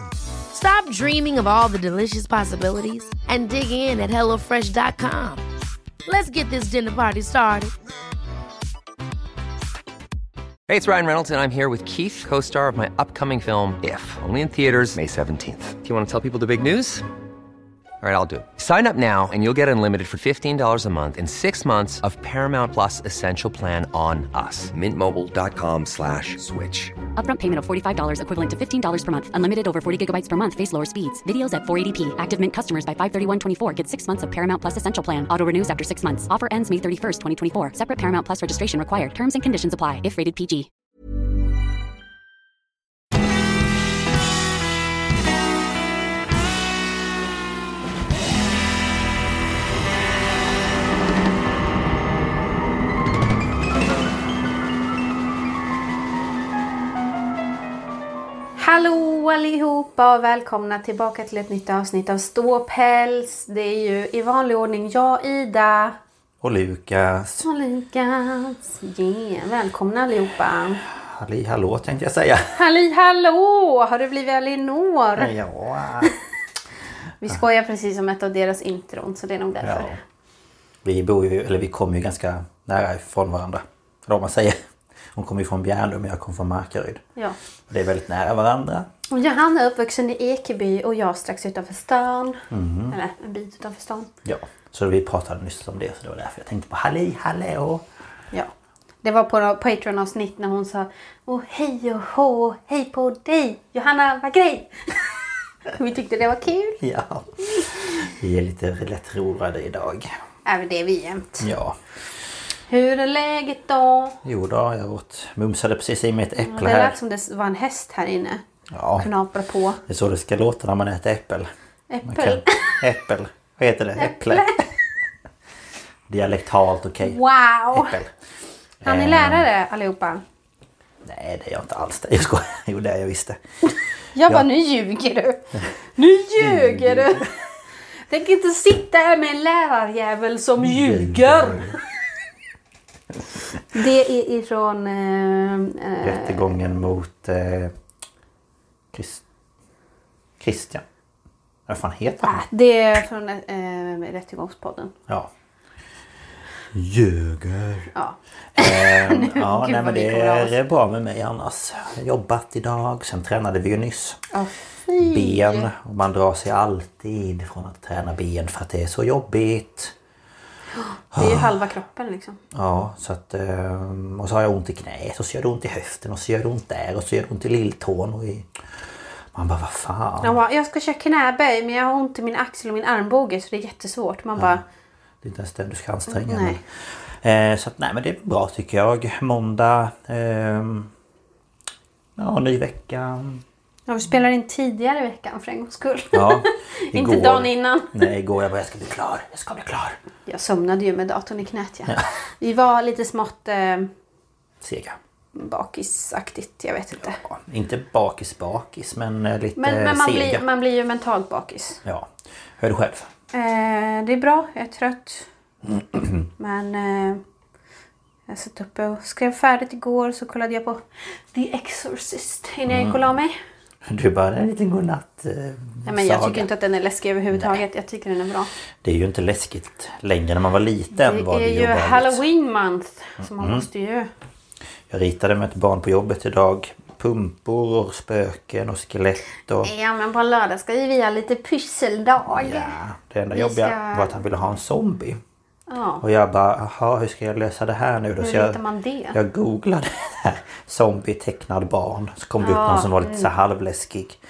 Stop dreaming of all the delicious possibilities and dig in at HelloFresh.com. Let's get this dinner party started. Hey, it's Ryan Reynolds, and I'm here with Keith, co star of my upcoming film, If, only in theaters, May 17th. Do you want to tell people the big news? All right, I'll do it. Sign up now and you'll get unlimited for $15 a month in six months of Paramount Plus Essential Plan on us. Mintmobile.com slash switch. Upfront payment of $45 equivalent to $15 per month. Unlimited over 40 gigabytes per month. Face lower speeds. Videos at 480p. Active Mint customers by 531.24 get six months of Paramount Plus Essential Plan. Auto renews after six months. Offer ends May 31st, 2024. Separate Paramount Plus registration required. Terms and conditions apply if rated PG. Hallå allihopa och välkomna tillbaka till ett nytt avsnitt av Ståpäls. Det är ju i vanlig ordning jag, Ida Och Lukas. och Lukas. Yeah, välkomna allihopa. Halli hallå tänkte jag säga. Halli hallå! Har du blivit Elinor? Ja. Vi skojar precis om ett av deras intron så det är nog ja. därför. Vi bor ju, eller vi kommer ju ganska nära ifrån varandra. Eller vad man säger. Hon kommer ju från Bjärnum och jag kommer från Markaryd. Ja. Och det är väldigt nära varandra. Och Johanna är uppvuxen i Ekeby och jag strax utanför stan. Eller en bit utanför stan. Ja. Så vi pratade nyss om det så det var därför jag tänkte på halli hallå. Ja. Det var på Patreon-avsnitt när hon sa Åh hej och hå, hej på dig Johanna vad grej! Vi tyckte det var kul. Ja. Vi är lite lätt roade idag. Även Äh, det är vi jämt. Ja. Hur är läget då? Jo då, jag åt, mumsade precis i mig ett Det äpple här. lät som det var en häst här inne. Ja. Knaprar på. Det är så det ska låta när man äter äppel. Man Äppel. kan- Äppel. Vad heter det? Äpple. Dialektalt okej. Wow! Äppel. Han är Eh, lärare allihopa. Nej det är jag inte alls. Jag skojar. Jo det är jag visst det. Jag bara, Ja. nu ljuger du! Nu ljuger du! Tänk inte sitta här med en lärarjävel som ljuger! Det är ifrån... eh, eh, Rättegången mot eh, Chris, Christian. Vad fan heter han? Det är från eh, Rättegångspodden. Ja. Ljuger. Ja. Ehm, ja, Gud, vad nej, men vi det kommer av oss. är bra med mig annars. Jag har jobbat idag, sen tränade vi ju nyss. Oh, ben. Och man drar sig alltid från att träna ben för att det är så jobbigt. Det är ju halva kroppen liksom. Ah. Ja, så att, ehm, och så har jag ont i knät och så gör det ont i höften och så gör det ont där och så gör det ont i lilltån. Och i... Man bara, vad fan. Jag, bara, jag ska köra knäböj men jag har ont i min axel och min armbåge så det är jättesvårt. Man bara, Det är inte ens den du ska anstränga. Mm, nej. men- Eh, så att, nej, men det är bra tycker jag. Måndag. ehm, ja, ny vecka. ja, vi spelar in tidigare i veckan för en gångs skull. Ja, Inte igår- dagen innan. Nej, igår jag bara, jag ska bli klar. Jag ska bli klar. Jag somnade ju med datorn i knät. Ja. Vi var lite smått eh, Sega. bakisaktigt, jag vet inte. Ja, inte bakis bakis, men eh, lite Men, men man, sega. blir, man blir ju mentalt bakis. Ja, hör du själv. Eh, det är bra, jag är trött. Men eh, jag satt uppe och skrev färdigt igår så kollade jag på The Exorcist innan Mm. jag gick och la mig. Du bara, en liten godnatt eh, Nej, men jag saga. tycker inte att den är läskig överhuvudtaget. Jag tycker den är bra. Det är ju inte läskigt längre. När man var liten det var är det Mm. ju obehagligt. Halloween month. Så man måste ju... Jag ritade med ett barn på jobbet idag. Pumpor och spöken och skelett och... Ja men på lördag ska ju vi ha lite pysseldag. Ja, det enda Vi jobbiga ska- var att han ville ha en zombie. Ja. Och jag bara, jaha hur ska jag lösa det här nu då? Hur så jag, hittar man det? Jag googlade där, zombie tecknad barn. Så kom det upp någon som var lite så här Mm. halvläskig.